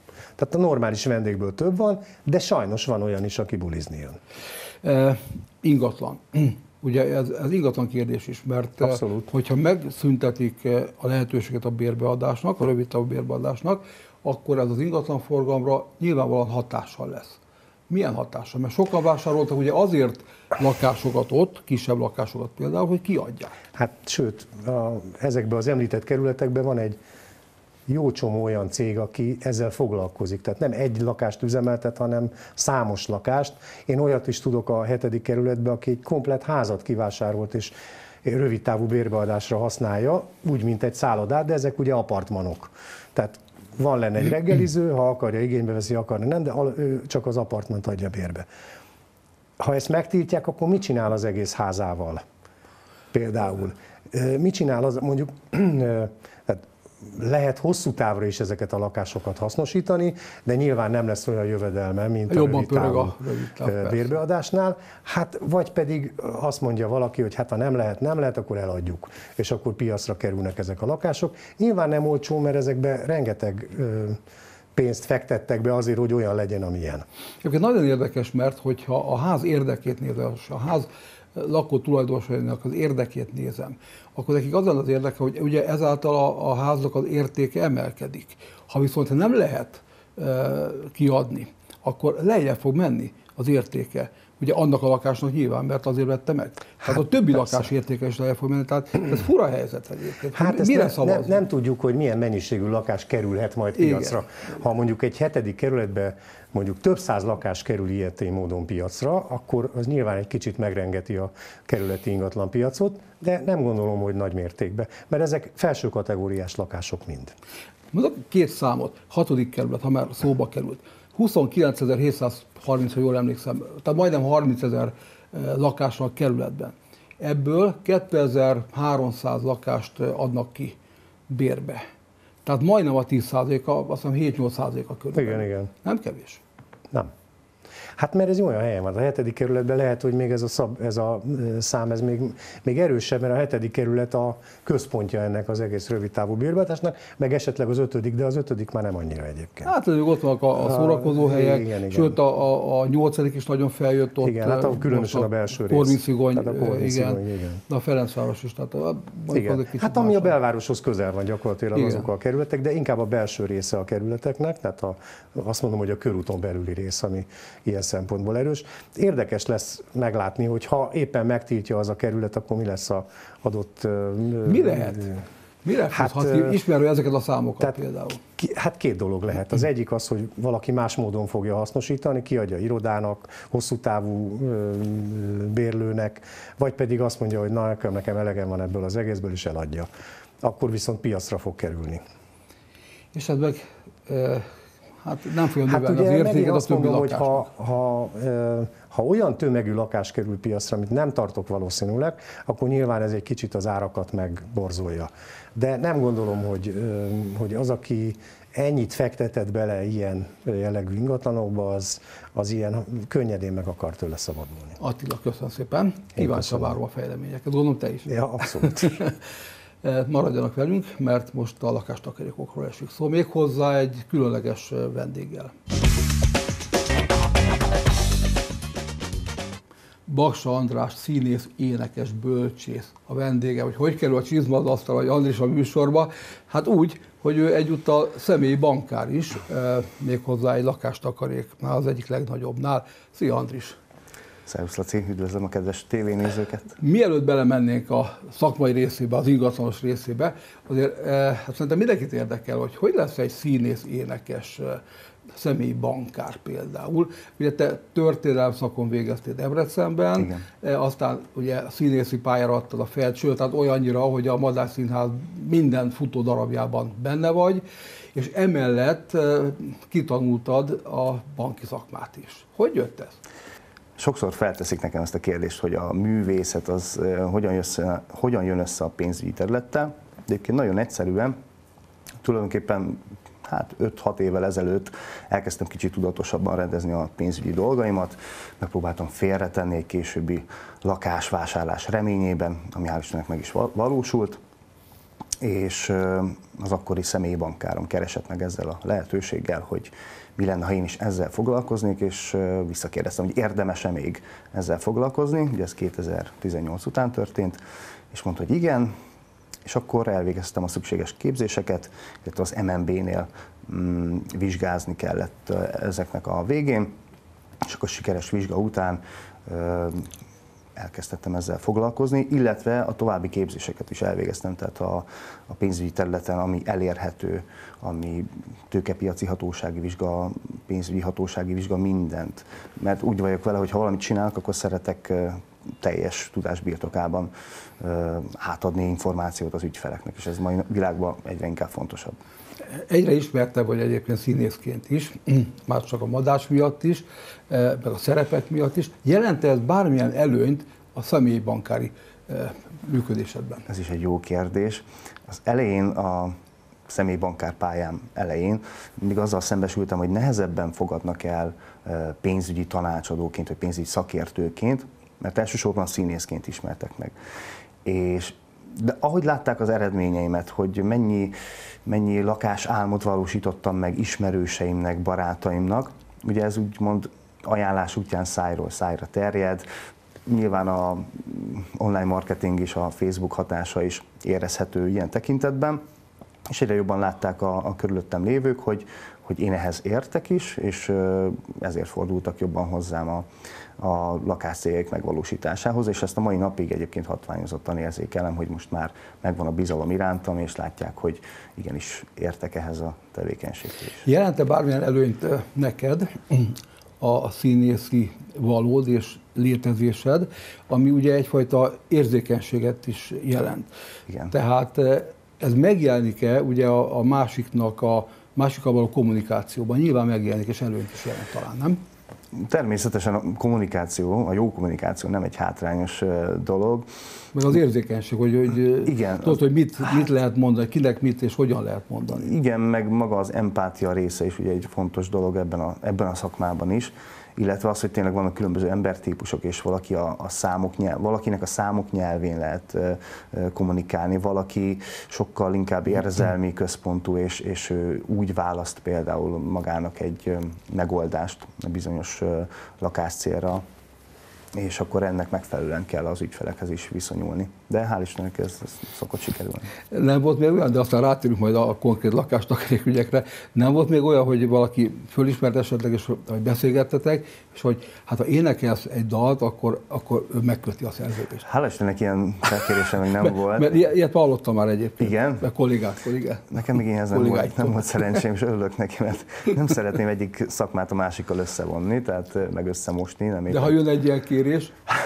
Tehát a normális vendégből több van, de sajnos van olyan is, aki bulizni jön. E, ingatlan. Ugye ez, ez ingatlan kérdés is, mert Abszolút. hogyha megszüntetik a lehetőséget a bérbeadásnak, a rövid távú bérbeadásnak, akkor ez az ingatlan forgalomra nyilvánvalóan hatással lesz. Milyen hatással? Mert sokan vásároltak ugye azért lakásokat ott, kisebb lakásokat például, hogy kiadják. Hát sőt, a, ezekben az említett kerületekben van egy jó csomó olyan cég, aki ezzel foglalkozik. Tehát nem egy lakást üzemeltet, hanem számos lakást. Én olyat is tudok a hetedik kerületben, aki egy komplet házat kivásárolt, és rövid távú bérbeadásra használja, úgy, mint egy szállodát, de ezek ugye apartmanok. Tehát van lenne egy reggeliző, ha akarja, igénybe veszi, akarna, nem, de ő csak az apartmant adja bérbe. Ha ezt megtiltják, akkor mit csinál az egész házával? Például. Mit csinál az, mondjuk, lehet hosszú távra is ezeket a lakásokat hasznosítani, de nyilván nem lesz olyan jövedelme, mint Jobban a rövid a rövid táv, bérbeadásnál. Hát vagy pedig azt mondja valaki, hogy hát ha nem lehet, nem lehet, akkor eladjuk, és akkor piacra kerülnek ezek a lakások. Nyilván nem olcsó, mert ezekbe rengeteg pénzt fektettek be azért, hogy olyan legyen, amilyen. Egyébként nagyon érdekes, mert hogyha a ház érdekét nézem, a ház lakó tulajdonosainak az érdekét nézem, akkor nekik az az érdeke, hogy ugye ezáltal a, a háznak az értéke emelkedik. Ha viszont nem lehet e, kiadni, akkor lejjebb fog menni az értéke. Ugye annak a lakásnak nyilván, mert azért vette meg. Tehát hát a többi persze. lakás értéke is lejjebb fog menni, tehát ez fura helyzet egyébként. Hát ezt Mire nem, nem, nem tudjuk, hogy milyen mennyiségű lakás kerülhet majd piacra. Igen. Ha mondjuk egy hetedik kerületbe mondjuk több száz lakás kerül ilyetén módon piacra, akkor az nyilván egy kicsit megrengeti a kerületi ingatlan piacot, de nem gondolom, hogy nagy mértékben, mert ezek felső kategóriás lakások mind. Mondok két számot, hatodik kerület, ha már szóba került. 29.730, ha jól emlékszem, tehát majdnem 30 ezer eh, lakásra a kerületben. Ebből 2300 lakást eh, adnak ki bérbe. Tehát majdnem a 10%-a, azt hiszem 7-8%-a körül. Igen, igen. Nem kevés. Nem. Hát mert ez olyan helyen van. A hetedik kerületben lehet, hogy még ez a, szab, ez a szám ez még, még erősebb, mert a hetedik kerület a központja ennek az egész rövid távú bírbátásnak, meg esetleg az ötödik, de az ötödik már nem annyira egyébként. Hát ott vannak a, a szórakozó helyek, igen, igen. sőt a, a, a nyolcadik is nagyon feljött ott. Igen, hát a, különösen a, a belső rész. A igen, igen. De a Ferencváros is. Tehát a, igen. Hát ami a belvároshoz közel van gyakorlatilag igen. azok a kerületek, de inkább a belső része a kerületeknek, tehát a, azt mondom, hogy a körúton belüli rész, ami ilyen szempontból erős. Érdekes lesz meglátni, hogy ha éppen megtiltja az a kerület, akkor mi lesz a adott... Mi lehet? Mire hát, futhat, ismerő ezeket a számokat tehát, például? Ki, hát két dolog lehet. Az egyik az, hogy valaki más módon fogja hasznosítani, kiadja irodának, hosszú távú ö, bérlőnek, vagy pedig azt mondja, hogy na, nekem, nekem elegem van ebből az egészből, és eladja. Akkor viszont piacra fog kerülni. És ez meg Hát nem fogja hát növelni az értéket azt mondom, hogy ha, ha, ha olyan tömegű lakás kerül piacra, amit nem tartok valószínűleg, akkor nyilván ez egy kicsit az árakat megborzolja. De nem gondolom, hogy, hogy az, aki ennyit fektetett bele ilyen jellegű ingatlanokba, az, az ilyen könnyedén meg akar tőle szabadulni. Attila, köszönöm szépen. Kíváncsi várom a fejleményeket. Gondolom te is. Ja, abszolút. maradjanak velünk, mert most a lakástakarékokról esik szó, még hozzá egy különleges vendéggel. Baksa András, színész, énekes, bölcsész a vendége, hogy hogy kerül a csizma az asztal, vagy Andris a műsorba? Hát úgy, hogy ő egyúttal személyi bankár is, méghozzá egy lakástakaréknál, az egyik legnagyobbnál. Szia Andris! Szervusz Laci, üdvözlöm a kedves tévénézőket. Mielőtt belemennénk a szakmai részébe, az ingatlanos részébe, azért eh, hát szerintem mindenkit érdekel, hogy hogy lesz egy színész, énekes, eh, személyi bankár például. Ugye te történelem szakon végeztél Debrecenben, Igen. Eh, aztán ugye színészi pályára adtad a felt, sőt, tehát olyannyira, hogy a Madár Színház minden futó darabjában benne vagy, és emellett kitanultad a banki szakmát is. Hogy jött ez? Sokszor felteszik nekem ezt a kérdést, hogy a művészet az hogyan, jössze, hogyan jön össze a pénzügyi területtel. Egyébként nagyon egyszerűen, tulajdonképpen hát 5-6 évvel ezelőtt elkezdtem kicsit tudatosabban rendezni a pénzügyi dolgaimat, megpróbáltam félretenni egy későbbi lakásvásárlás reményében, ami hál' Istennek meg is valósult, és az akkori személyi bankárom keresett meg ezzel a lehetőséggel, hogy mi lenne, ha én is ezzel foglalkoznék, és visszakérdeztem, hogy érdemes-e még ezzel foglalkozni, ugye ez 2018 után történt, és mondta, hogy igen, és akkor elvégeztem a szükséges képzéseket, illetve az MNB-nél mm, vizsgázni kellett ezeknek a végén, és akkor sikeres vizsga után elkezdtem ezzel foglalkozni, illetve a további képzéseket is elvégeztem, tehát a, a pénzügyi területen, ami elérhető, ami tőkepiaci hatósági vizsga, pénzügyi hatósági vizsga, mindent. Mert úgy vagyok vele, hogy ha valamit csinálok, akkor szeretek teljes tudás birtokában átadni információt az ügyfeleknek, és ez mai világban egyre inkább fontosabb. Egyre ismertebb vagy egyébként színészként is, már csak a madás miatt is, meg a szerepek miatt is. Jelente ez bármilyen előnyt a személyi bankári működésedben? Ez is egy jó kérdés. Az elején a személybankár pályám elején, még azzal szembesültem, hogy nehezebben fogadnak el pénzügyi tanácsadóként, vagy pénzügyi szakértőként, mert elsősorban színészként ismertek meg. És de ahogy látták az eredményeimet, hogy mennyi, mennyi lakás álmot valósítottam meg ismerőseimnek, barátaimnak, ugye ez úgymond ajánlás útján szájról szájra terjed, nyilván a online marketing és a Facebook hatása is érezhető ilyen tekintetben, és egyre jobban látták a, a körülöttem lévők, hogy, hogy én ehhez értek is, és ezért fordultak jobban hozzám a, a lakásszégek megvalósításához, és ezt a mai napig egyébként hatványozottan érzékelem, hogy most már megvan a bizalom irántam, és látják, hogy igenis értek ehhez a tevékenységhez. Jelente bármilyen előnyt neked a színészi valód és létezésed, ami ugye egyfajta érzékenységet is jelent. Igen. Tehát ez megjelenik-e ugye a, a másiknak a másikkal való kommunikációban? Nyilván megjelenik, és előnyt is jelent talán, nem? Természetesen a kommunikáció, a jó kommunikáció nem egy hátrányos dolog. Meg az érzékenység, hogy, hogy igen, tudod, az, hogy mit, hát, mit lehet mondani, kinek mit és hogyan lehet mondani. Igen, meg maga az empátia része is ugye egy fontos dolog ebben a, ebben a szakmában is, illetve az, hogy tényleg vannak különböző embertípusok, és valaki a, a számok nyelv, valakinek a számok nyelvén lehet kommunikálni, valaki sokkal inkább érzelmi központú, és, és ő úgy választ például magának egy megoldást bizonyos ö, lakáscélra, és akkor ennek megfelelően kell az ügyfelekhez is viszonyulni. De hál' Istennek ez, ez szokott sikerülni. Nem volt még olyan, de aztán rátérünk majd a konkrét lakástakarék ügyekre, nem volt még olyan, hogy valaki fölismert esetleg, és hogy beszélgettetek, és hogy hát ha énekelsz egy dalt, akkor, akkor ő megköti a szerződést. Hál' Istennek ilyen felkérése még nem volt. Mert ilyet, hallottam már egyébként. Igen? A kollégák, kollégák. Nekem még ilyenhez nem volt, nem volt szerencsém, és örülök neki, mert nem szeretném egyik szakmát a másikkal összevonni, tehát meg összemosni. Nem De ha jön egy ilyen kérés,